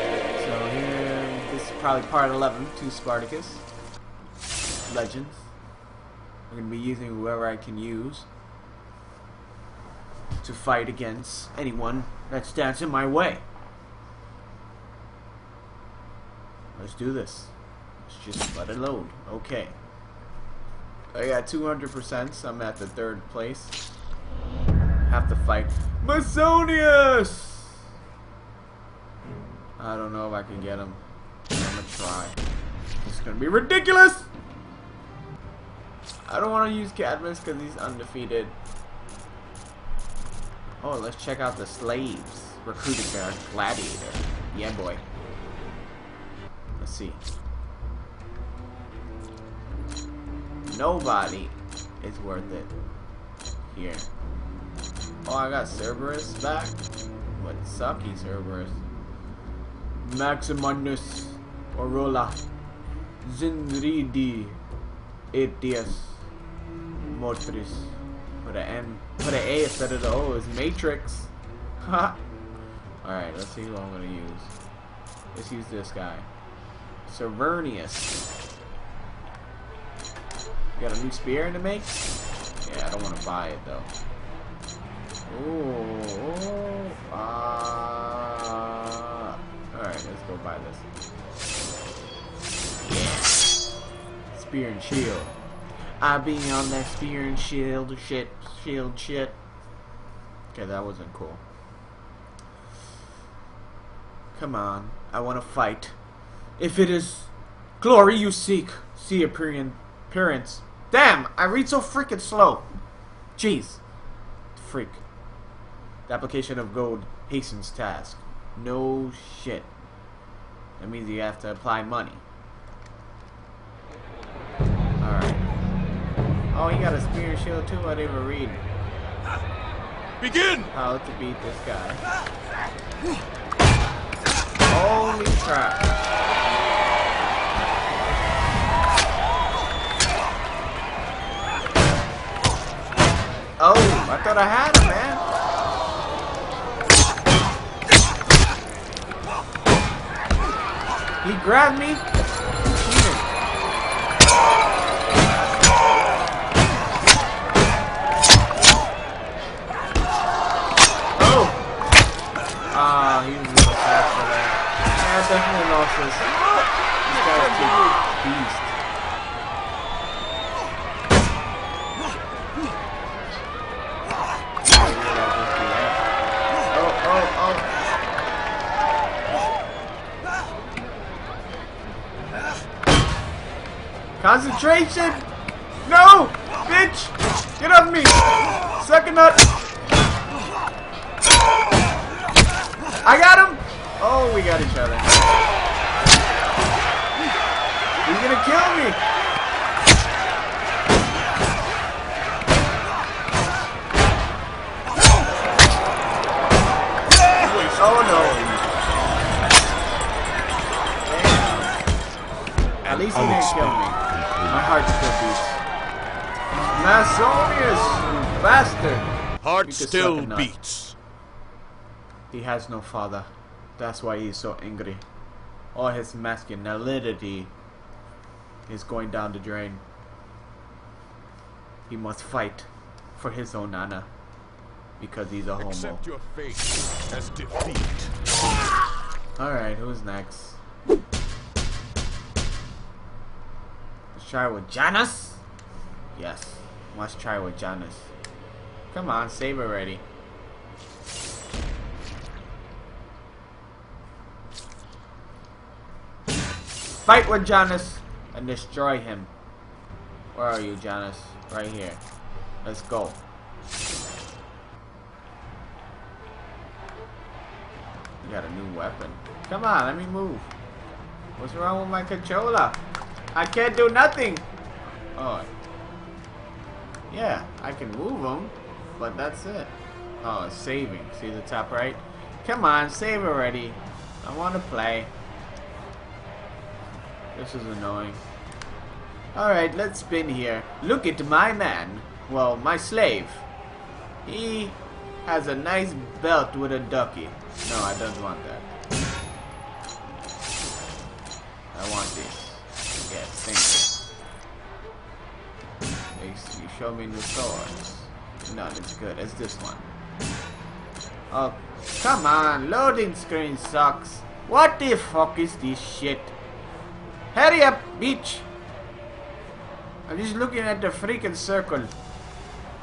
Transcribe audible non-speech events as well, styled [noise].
So here, this is probably part 11 to Spartacus. Legends. I'm going to be using whoever I can use to fight against anyone that stands in my way. Let's do this. Let's just let it load. Okay. I got 200%, so I'm at the third place. Have to fight Masonius! I don't know if I can get him. I'm gonna try. It's gonna be ridiculous! I don't want to use Cadmus because he's undefeated. Oh, let's check out the slaves. Recruiting their gladiator. Yeah, boy. Let's see. Nobody is worth it here. Oh, I got Cerberus back. What sucky Cerberus? Maximinus Aurora Zinridi Etius Motris. Put an M, put an A instead of the O. Is Matrix. [laughs] Ha. All right, let's see who I'm gonna use. Let's use this guy. Servernius. Got a new spear in the make? Yeah, I don't want to buy it though. Ooh. Uh, Alright, let's go buy this. Yeah. Spear and shield. I be on that spear and shield shit. Shield shit. Okay, that wasn't cool. Come on. I want to fight. If it is glory you seek, see appearance. Damn, I read so freaking slow. Jeez. Freak. The application of gold hastens task. No shit. That means you have to apply money. Alright. Oh, he got a spear shield too? I didn't even read. Begin! How to beat this guy. Holy crap. Thought I had him, man. He grabbed me. Oh! Ah, definitely lost this. This guy's a beast. Concentration! No! Bitch! Get off me! Suck a nut! I got him! Oh, we got each other. He's gonna kill me! Oh no! Damn. At least he didn't kill me. My heart still beats. Masonius, you bastard! Heart You can suck still beats. He has no father. That's why he's so angry. All his masculinity is going down the drain. He must fight for his own honor. Because he's a homo. Accept your fate as defeat. Alright, who's next? Try with Janus? Yes, let's try with Janus. Come on, save already. Fight with Janus and destroy him. Where are you, Janus? Right here. Let's go. You got a new weapon. Come on, let me move. What's wrong with my controller? I can't do nothing. Oh. Yeah, I can move them, but that's it. Oh, saving. See the top right? Come on, save already. I want to play. This is annoying. Alright, let's spin here. Look at my man. Well, my slave. He has a nice belt with a ducky. No, I don't want that. I want this. Yes, thank you. You show me new swords. Not as good. as this one. Oh, come on. Loading screen sucks. What the fuck is this shit? Hurry up, bitch. I'm just looking at the freaking circle.